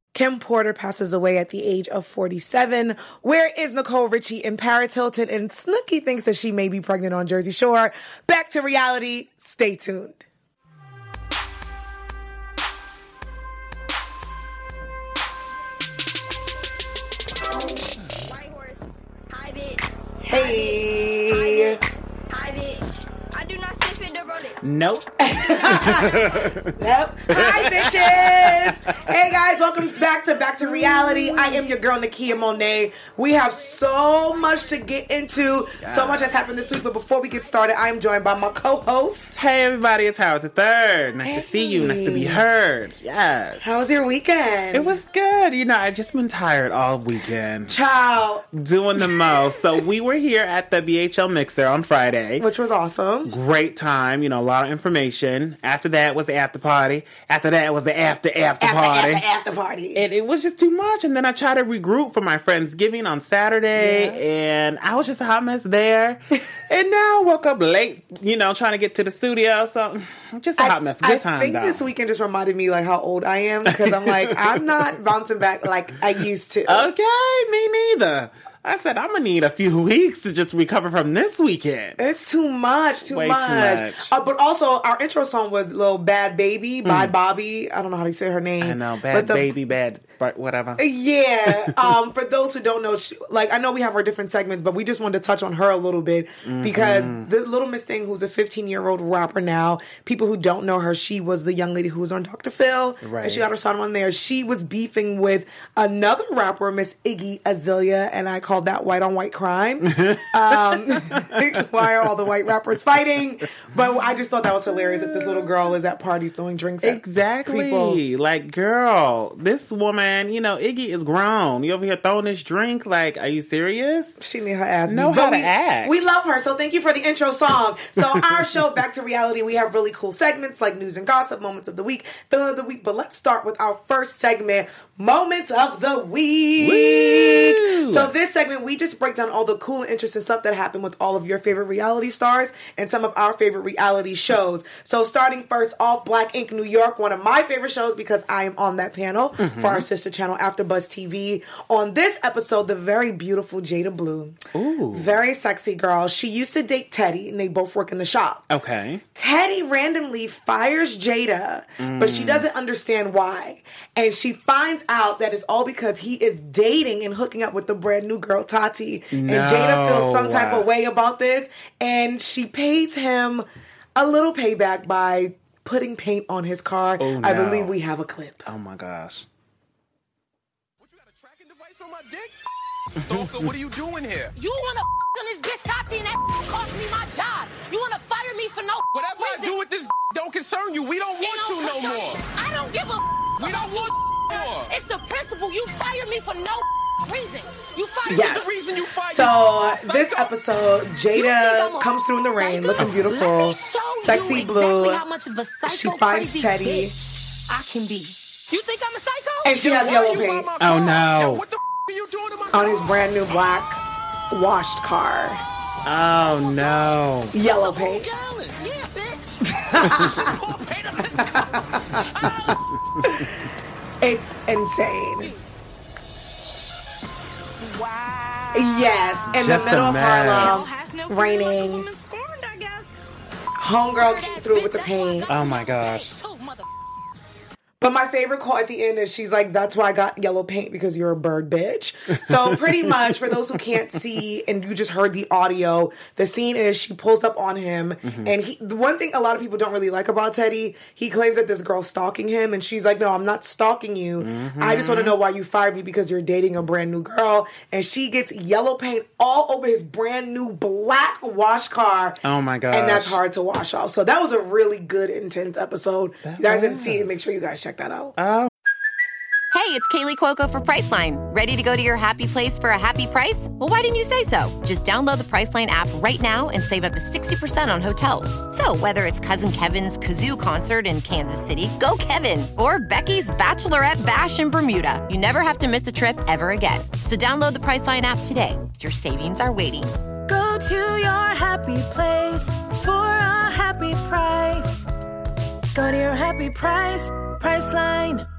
Kim Porter passes away at the age of 47. Where is Nicole Richie and Paris Hilton? And Snooki thinks that she may be pregnant on Jersey Shore. Back to reality. Stay tuned. White horse. Hi, bitch. Hey. Hi, bitch. Hi, bitch. I do not see fit to run it. Nope. Yep. Hi, bitches. Hey, guys. Welcome back to Back to Reality. I am your girl, Nakia Monet. We have so much to get into. So much has happened this week. But before we get started, I am joined by my co host. Hey everybody, it's Howard the Third. Nice to see you. Nice to be heard. Yes. How was your weekend? it was good. You know, I just been tired all weekend. Child, Doing the most. So we were here at the BHL Mixer on Friday. which was awesome. Great time, you know, a lot of information. After that was the after party. After that was the after After, after party. after, after party. And it was just too much. And then I tried to regroup for my friend's giving on Saturday, and I was just a hot mess there. and now I woke up late, you know, trying to get to the studio. So just a hot mess. Good I time think though. this weekend just reminded me like how old I am because I'm like I'm not bouncing back like I used to. Oh. Okay, me neither. I said I'm gonna need a few weeks to just recover from this weekend. It's too much, too Way too much. much. Uh, but also, our intro song was "Little Bad Baby" by Bobby. I don't know how to say her name. Mm. I know, But bad the- Eh, baby, bad, but whatever. Yeah. Um, for those who don't know, she, like I know we have our different segments, but we just wanted to touch on her a little bit Mm-hmm. because the Little Miss Thing, who's a 15 year old rapper now, people who don't know her, she was the young lady who was on Dr. Phil, and Right. she got her son on there. She was beefing with another rapper, Miss Iggy Azalea, and I called that white on white crime. um, why are all the white rappers fighting? But I just thought that was hilarious that this little girl is at parties throwing drinks. at Exactly. people. Like, girl, this woman, you know, Iggy is grown. You over here throwing this drink. Like, are you serious? She need her ass. Know beat. how But to we, act. We love her, so thank you for the intro song. So our show, Back to Reality, we have really cool segments like news and gossip, moments of the week, the of the week. But let's start with our first segment, moments of the week. Woo! So this segment, we just break down all the cool, and interesting stuff that happened with all of your favorite reality stars and some of our favorite reality shows. So starting first off, Black Ink New York, one of my favorite shows because I am on that panel for our sister channel AfterBuzz TV. On this episode, the very beautiful Jada Blue, very sexy girl. She used to date Teddy, and they both work in the shop. Okay. Teddy randomly fires Jada, but Mm. she doesn't understand why. And she finds out that it's all because he is dating and hooking up with the brand new girl, Tati. No. And Jada feels some type of way about this. And she pays him a little payback by putting paint on his car. Oh, I no. believe we have a clip. Oh my gosh. What you got a tracking device on my dick? Stalker, what are you doing here? You wanna on this bitch Tati and that cost me my job. You wanna fire me for no Whatever I reason. do with this don't concern you. We don't It want don't you no concern more. me. I don't give a We about don't want you more. It's the principle. You fired me for no reason. You fired Yes. me. The reason you fight. So this Psycho. episode, You think I'm Jada a comes through in the rain, psycho? looking Let beautiful, me show you sexy blue. Exactly how much of a psycho She finds crazy Teddy. bitch I can be. You think I'm a psycho? And she has Why yellow are you by paint my Oh, car? no. Yo, what the f- are you doing to my on car? his brand new black washed car. Oh no. Yellow paint. Gallon. yeah, bitch. It's insane. wow. Yes, in Just the middle a of mess. Um, Harlem, raining. Homegirl came through with the pain. Oh my gosh. But my favorite quote at the end is she's like, That's why I got yellow paint because you're a bird bitch. So, pretty much, for those who can't see and you just heard the audio, the scene is she pulls up on him. Mm-hmm. And he, the one thing a lot of people don't really like about Teddy, he claims that this girl's stalking him. And she's like, No, I'm not stalking you. I just Mm-hmm. want to know why you fired me because you're dating a brand new girl. And she gets yellow paint all over his brand new black wash car. Oh my gosh. And that's hard to wash off. So, that Uh, was a really good, intense episode. That you guys didn't see it. was. Make sure you guys check that out. Oh it's Kaylee Cuoco for Priceline. Ready to go to your happy place for a happy price? Well, why didn't you say so? Just download the Priceline app right now and save up to 60% on hotels. So, whether it's Cousin Kevin's Kazoo concert in Kansas City, go Kevin, or Becky's Bachelorette Bash in Bermuda, you never have to miss a trip ever again. So, download the Priceline app today. Your savings are waiting. Go to your happy place for a happy price. Go to your happy price, Priceline.